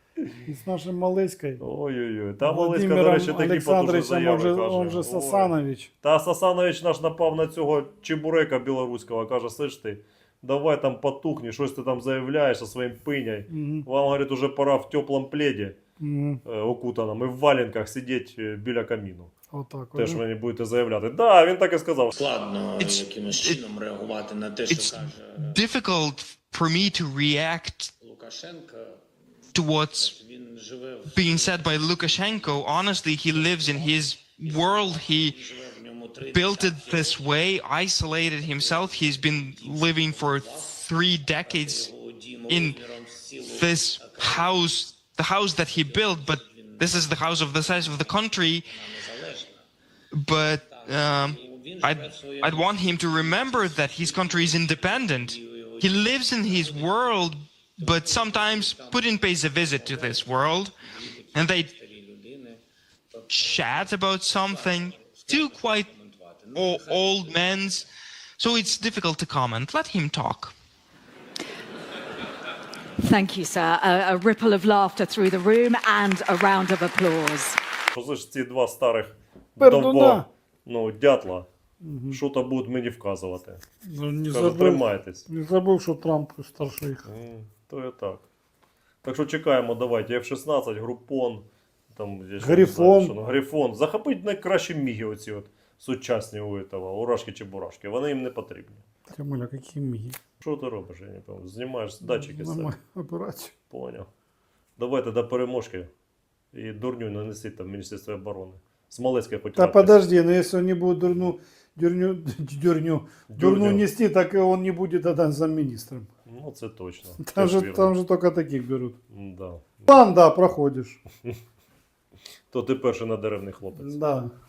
И с нашим Малыськой. Ой-ой-ой. Та Малиська, до речі, такі потужні заяви же, каже. он же Ой. Сасанович. Та Сасанович наш напав на цього чебурека білоруського, каже, слиш ти, давай там потухни, щось ти там заявляєш зі своїм пиней. Мгм, Вам, говорит, уже пора в теплому пледі мгм. е, окутаному і в валенках сидіти е, біля каміну. Вот так вот. Те, що да? ви не будете заявляти. Так, да, він так і сказав. складно It's- якимось it- чином реагувати на те, що каже difficult for me to react Лукашенко. to what's Він живе в being said by Lukashenko. Honestly, he lives in his world. He живе built it this way, isolated himself. He's been living for three decades in this house, the house that he built, but this is the house of the size of the country. But um, I'd, I'd want him to remember that his country is independent. He lives in his world, but sometimes Putin pays a visit to this world and they chat about something. Two quite old men's, so it's difficult to comment. Let him talk. Thank you, sir. A, a ripple of laughter through the room and a round of applause. Що ці два старих Пердуна. довбо, ну, дятла, що то будуть мені вказувати. Ну, не, Кажу, забыл, тримайтесь. не забыл, что Трамп старше их. М, То і так. Так що чекаємо, давайте. F-16, Групон, там, я ще не Грифон. знаю, що, ну, Грифон. Захопить найкращі міги оці от сучасні у этого, урашки чи бурашки. Вони їм не потрібні. Камиля, а які мій? Що ти робиш? Я не пам'ятаю. Знімаєш датчики себе. операцію. Поняв. Давайте до переможки і дурню нанесіть там в Міністерстві оборони. Смолецьке хотів. Та подожди, ну якщо не буде дурну, дурню, дурню, дурню нести, так і він не буде тоді замміністром. Ну це точно. Там, же, там же тільки таких беруть. Да. Там, да, проходиш. То ти перший на деревний хлопець. Да.